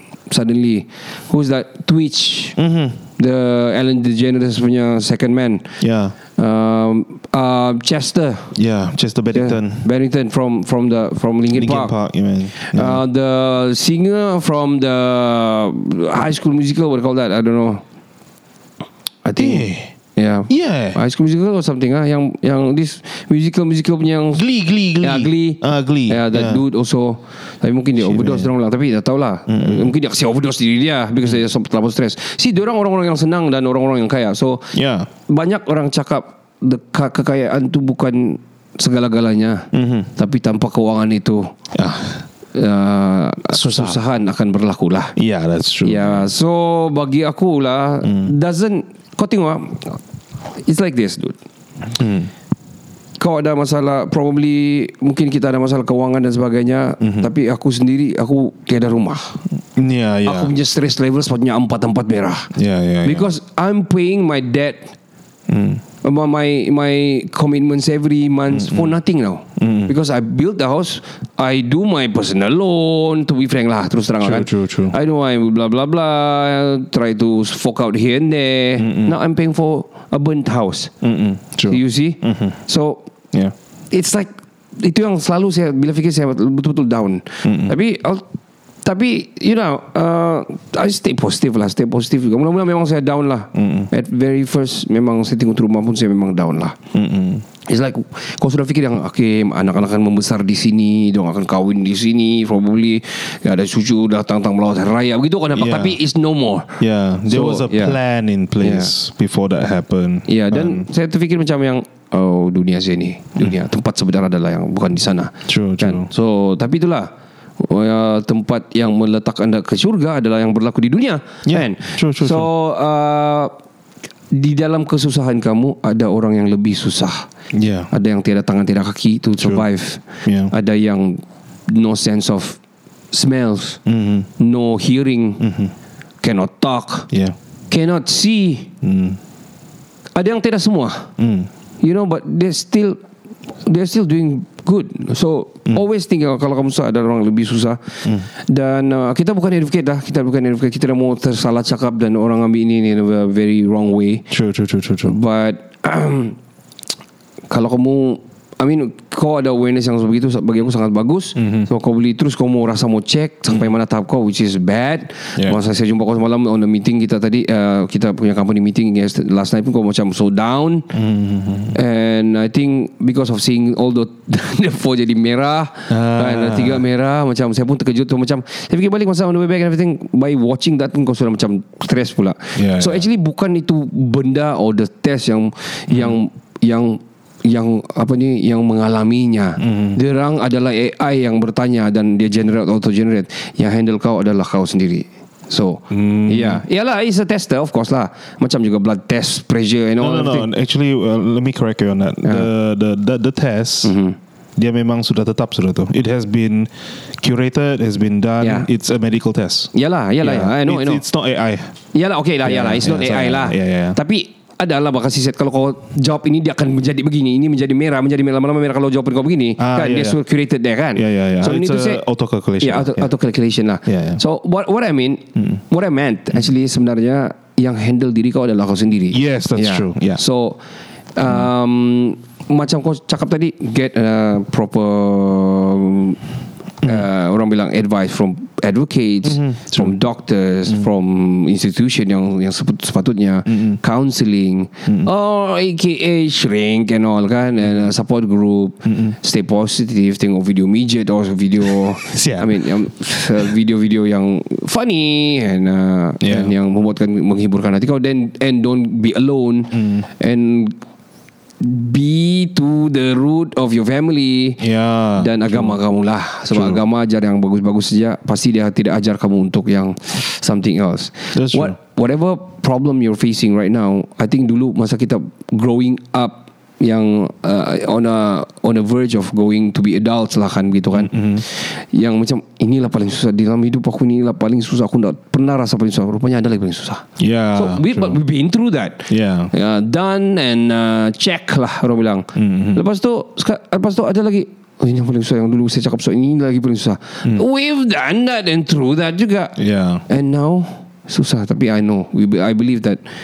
Suddenly Who's that Twitch Mm-hmm. The Ellen DeGeneres punya Second man Yeah. um, uh, Chester Yeah Ya, Chester Bennington Yeah, Barrington from from the from Ya. Linkin, Linkin Park, you mean. Uh, Hmm. the singer from the High School Musical, what do you call that? I don't know. I think. Eh. Yeah. Yeah. High School Musical or something ah, yang yang this musical musical punya yang Glee Glee Glee Yeah, Ya, Glee. Ah, Glee Yeah, that dude also. Tapi mungkin dia overdose man. orang lah. Tapi tak tahulah. Mm. Mungkin dia kasi overdose diri dia ah, because Mm. dia sempat terlalu stres. Si orang orang-orang yang senang dan orang-orang yang kaya. So Yeah. banyak orang cakap the ka- kekayaan tu bukan segala-galanya. Mm-hmm. Tapi tanpa kewangan itu Yeah. uh, Susah. susahan akan berlaku lah. yeah that's true Hmm. Ya, yeah, so bagi aku lah mm. doesn't kau tengok ah, it's like this dude. Hmm. Kau ada masalah probably mungkin kita ada masalah kewangan dan sebagainya Hmm. mm-hmm. tapi aku sendiri aku tiada rumah. Yeah yeah Aku punya stress level sepatutnya empat-empat merah. Yeah yeah yeah. Because I'm paying my debt Hmm. about my my commitments every month for hmm. nothing now. Because I built the house, I do my personal loan to be frank lah terus terang True, lah kan. true, true. I do my blah blah blah try to fork out here and there. Hmm, Now I'm paying for a burnt house. Mm-mm. Hmm, True Hmm, You see? So Yeah it's like itu yang selalu saya bila fikir saya betul-betul down. Mm-hmm. Tapi I'll, tapi you know uh, I stay positive lah, stay positive juga. Mula-mula memang saya down lah. Mm-hmm. At very first memang saya tengok rumah pun saya memang down lah. Mm-hmm. It's like kau sudah fikir yang okay anak-anak akan membesar di sini, dia akan kahwin di sini, probably ya, ada cucu datang tang melawat hari raya begitu kau nampak. Yeah. Tapi it's no more. Yeah There So, was a yeah. plan in place Before that happened Ya Ah. dan saya terfikir macam yang oh dunia sini dunia tempat sebenarnya adalah yang bukan di sana. Kan? Hmm. True, true. So tapi itulah uh, tempat yang meletak anda ke syurga adalah yang berlaku di dunia. Yeah, Kan? Ya, true, true, So uh, di dalam kesusahan kamu ada orang yang lebih susah. Yeah. Ada yang tiada tangan tiada kaki to survive. Yeah. Ada yang no sense of smells, Hmm. Mm-hmm. no hearing, cannot talk, Yeah Mm. cannot see. Ada yang tidak semua. Hmm. You know but they still they're still doing good. So always think kalau kamu susah ada orang lebih susah. Dan uh, kita bukan advocate dah, kita bukan advocate. Kita dah mau tersalah cakap dan orang ambil ini in a very wrong way. True true true true true But kalau kamu I mean kau ada awareness yang begitu bagi aku sangat bagus. Mhm. Mm-hmm. So kau boleh terus kau mau rasa mau cek sampai mana tahap kau which is bad. Yeah. Yeah. Masa saya jumpa kau semalam on the meeting kita tadi uh, kita punya company meeting yes, last night pun kau macam so down. Mm-hmm. Mhm. And I think because of seeing all the the four jadi merah Ah. ah. dan tiga merah macam saya pun terkejut tu macam saya fikir balik masa on the way back and everything by watching that pun kau sudah macam stress pula. Yeah, so yeah. actually bukan itu benda or the test yang yang yang yang apa ni yang mengalaminya. Hmm. Mm. Derang adalah AI yang bertanya dan dia generate auto generate. Yang handle kau adalah kau sendiri. So, mm. Hmm. yeah. Yalah, it's a tester of course lah. Macam juga blood test, pressure and all No, no, everything. no. Actually, uh, let me correct you on that. The, the the the test. Mm-hmm. Dia memang sudah tetap sudah tu. It has been curated, has been done. Yeah. It's a medical test. Yalah, yalah, yeah. I know, I It's- know. It's not AI. Yalah okay lah Yeah, Yalah it's yeah, not it's AI not lah AI, yeah, yeah. Tapi adalah bakal si set kalau kau jawab ini dia akan menjadi begini ini menjadi merah menjadi merah, lama-lama merah kalau jawapan kau begini Ah, kan yeah, dia yeah. suruh curated there kan Yeah, yeah, yeah. so ya, It's need to a say auto calculation yeah Ya, auto, lah, yeah. auto calculation lah Yeah, yeah. so what what I mean Hmm. what I meant actually sebenarnya yang handle diri kau adalah kau sendiri Ya. Yes, that's true. Yeah. so um, macam kau cakap tadi get a proper Uh, orang bilang advice from advocates, from doctors, from institution yang yang sepe- sepatutnya, oh, counseling, or aka shrink and all kan, and uh, support group, stay positive, tengok video midget or video, I Siap. mean yang uh, video-video yang funny and, uh, Yeah. and yang membuatkan menghiburkan hati kau then and don't be alone Hmm. and be to the root of your family Yeah. dan agama kamu lah sebab agama ajar yang bagus-bagus saja pasti dia tidak ajar kamu untuk yang something else That's true. What- whatever problem you're facing right now I think dulu masa kita growing up yang uh, on a on a verge of going to be adults lah kan gitu kan Mm-hmm. yang macam inilah paling susah di dalam hidup aku inilah paling susah aku tak pernah rasa paling susah rupanya ada lagi paling susah Yeah, so we, true. but we've been through that Yeah. uh, done and uh, check lah orang bilang. Mm-hmm. Lepas tu seka- lepas tu ada lagi oh, ini yang paling susah yang dulu saya cakap soal ini lagi paling susah. We've done that and through that juga. Mm. Yeah. And now susah tapi I know we be- I believe that